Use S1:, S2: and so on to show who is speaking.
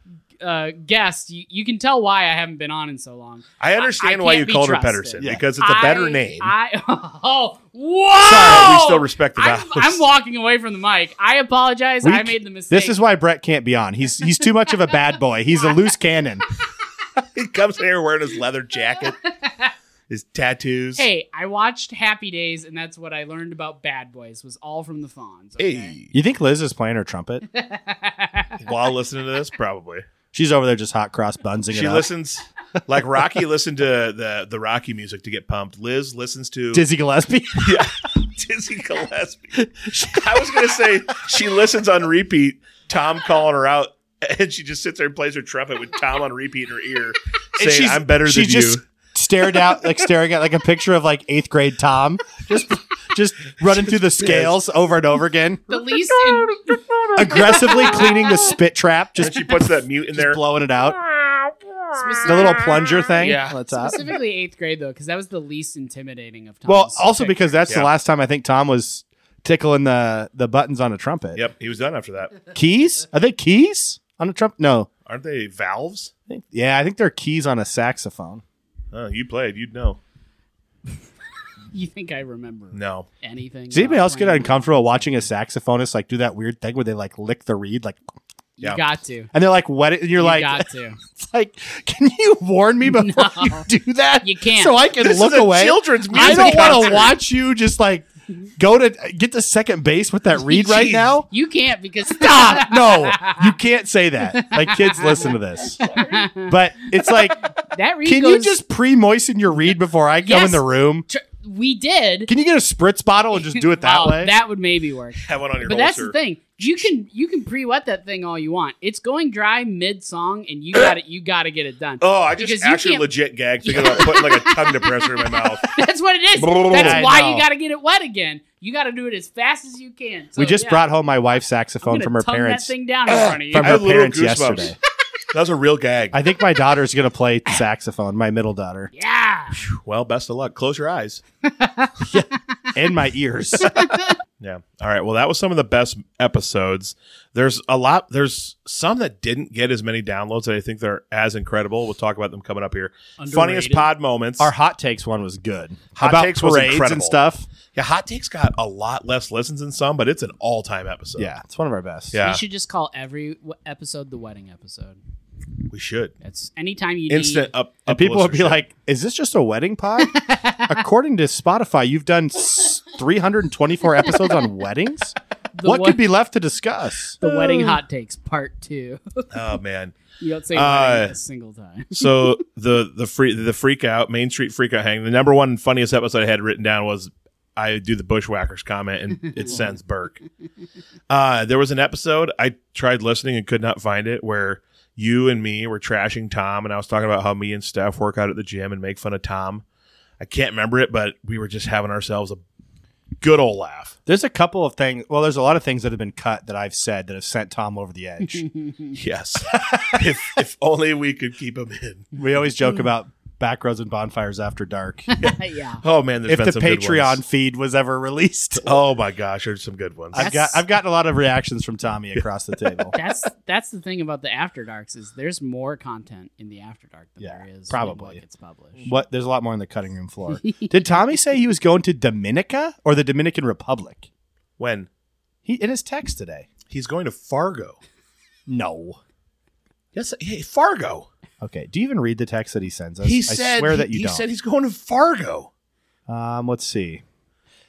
S1: uh, guest. You, you can tell why I haven't been on in so long.
S2: I understand
S1: I
S2: why
S1: can't
S2: you
S1: be
S2: called her
S1: trusted.
S2: Pedersen
S3: Yeah.
S2: because it's a better
S1: I-
S2: name.
S1: I oh whoa!
S2: Sorry, we still respect the
S1: I'm,
S2: vows.
S1: I'm walking away from the mic. I apologize.
S3: We
S1: I
S3: c-
S1: made the mistake.
S3: This is why Brett can't be on. He's he's too much of a bad boy. He's a loose cannon.
S2: he comes in here wearing his leather jacket, his tattoos.
S1: Hey, I watched Happy Days, and that's what I learned about Bad Boys. Was all from the Fonz. Okay?
S2: Hey.
S3: You think Liz is playing her trumpet?
S2: While listening to this, probably
S3: She's over there just hot cross bunsing it
S2: she
S3: up.
S2: listens like Rocky listened to the the Rocky music to get pumped. Liz listens to
S3: Dizzy Gillespie.
S2: Dizzy Gillespie. I was gonna say she listens on repeat. Tom calling her out, and she just sits there and plays her trumpet with Tom on repeat in her ear,
S3: And
S2: saying, "I'm better
S3: she
S2: than
S3: just
S2: you."
S3: Stared out like staring at like a picture of like eighth grade Tom, just just running through the scales over and over again,
S1: The least in,
S3: aggressively cleaning the spit trap,
S2: And
S3: just,
S2: she puts that mute in
S3: just
S2: there.
S3: blowing it out.
S1: specific-
S3: The little plunger thing.
S2: Yeah.
S3: on the top.
S1: specifically eighth grade though, because that was the least intimidating of. Tom's
S3: Well, also
S1: pictures.
S3: because that's the
S2: Yeah.
S3: last time I think Tom was tickling the the buttons on a trumpet.
S2: Yep, he was done after that.
S3: Keys? Are they keys on a trumpet? No.
S2: Aren't they valves?
S3: I think- Yeah, I think they're keys on a saxophone.
S2: Oh, you played, you'd know.
S1: you think I remember
S2: No,
S1: anything.
S3: Does anybody
S1: about
S3: else get
S1: playing-
S3: uncomfortable watching a saxophonist like do that weird thing where they like lick the reed like
S1: You
S2: Yeah.
S1: got to.
S3: and they're like wet it and you're
S1: You
S3: like
S1: got to.
S3: it's like can you warn me before
S1: No.
S3: you do that?
S1: You can't.
S3: So I can
S2: This
S3: look
S2: is a
S3: away.
S2: Children's
S3: I
S2: music.
S3: don't want to
S2: concert.
S3: watch you just like go to get to second base with that reed right
S2: Jeez.
S3: now.
S1: You can't because
S3: Stop. No. You can't say that. Like kids listen to this. But it's like
S1: that read
S3: can you
S1: goes-
S3: just pre-moisten your reed before I come
S1: Yes.
S3: in the room?
S1: tr- we did
S3: Can you get a spritz bottle and just do it that
S1: Oh,
S3: way?
S1: That would maybe work.
S2: Have one on your
S1: But that's the
S2: holster.
S1: thing. You can you can pre-wet that thing all you want. It's going dry mid song, and you got it. You got to get it done.
S2: Oh, I
S1: Because
S2: just
S1: you
S2: actually
S1: can't-
S2: legit gagged thinking about putting like a tongue depressor in my mouth.
S1: That's what it is.
S3: I
S1: That's why
S3: know.
S1: you got to get it wet again. You got to do it as fast as you can. So,
S3: we just
S1: yeah,
S3: brought home my wife's
S1: I'm
S3: saxophone
S1: gonna
S3: from her
S1: tongue
S3: parents
S1: That thing down in front of you.
S3: from
S2: I
S3: her
S2: have little
S3: parents
S2: goosebumps.
S3: yesterday.
S2: That was a real gag.
S3: I think my daughter's gonna play saxophone, my middle daughter,
S1: Yeah.
S2: well, best of luck. Close your eyes.
S3: and my ears.
S2: Yeah. All right. Well, that was some of the best episodes. There's a lot. There's some that didn't get as many downloads that I think they're as incredible. We'll talk about them coming up here. Funniest
S1: Underrated.
S2: pod moments.
S3: Our hot takes one was good.
S2: Hot
S3: About
S2: takes was
S3: parades and
S2: incredible.
S3: stuff.
S2: yeah, hot takes got a lot less listens than some, but it's an all time episode.
S3: Yeah, it's one of our best.
S2: Yeah.
S1: We should just call every w- episode the wedding episode.
S2: we should
S1: That's anytime you
S2: instant
S1: need.
S2: up.
S3: And
S2: up
S3: people would be
S2: listenership.
S3: like, "Is this just a wedding pod?" According to Spotify, you've done s- 324 episodes on weddings.
S1: The
S3: What
S1: wed-
S3: could be left to discuss? Uh,
S1: the wedding hot takes part two?
S2: "Oh man."
S1: you don't say
S2: Uh,
S1: wedding a single time.
S2: so the the free the freak out Main Street freak out hang. The number one funniest episode I had written down was I do the bushwhackers comment and it sends Burke. Uh, there was an episode I tried listening and could not find it where you and me were trashing Tom and I was talking about how me and Steph work out at the gym and make fun of Tom. I can't remember it, but we were just having ourselves a good old laugh.
S3: There's a couple of things. Well, there's a lot of things that have been cut that I've said that have sent Tom over the edge.
S2: Yes, if, if only we could keep him in.
S3: we always joke about back roads and bonfires after dark.
S1: yeah.
S2: Oh man, there's
S3: if
S2: been
S3: the
S2: some good
S3: Patreon
S2: ones.
S3: feed was ever released,
S2: Oh my gosh, there's some good ones.
S3: I've got
S1: That's-
S3: I've gotten a lot of reactions from Tommy across the table.
S1: That's that's the thing about the after darks is there's more content in the after dark than
S3: Yeah,
S1: there is when
S3: probably.
S1: what gets published.
S3: What there's a lot more on the cutting room floor. Did Tommy say he was going to Dominica or the Dominican Republic?
S2: When
S3: He in his text today.
S2: he's going to Fargo.
S3: No.
S2: Yes, hey, Fargo.
S3: Okay. Do you even read the text that he sends us?
S2: He
S3: I
S2: said
S3: swear
S2: he,
S3: that you
S2: he
S3: don't.
S2: said he's going to Fargo.
S3: um, let's see.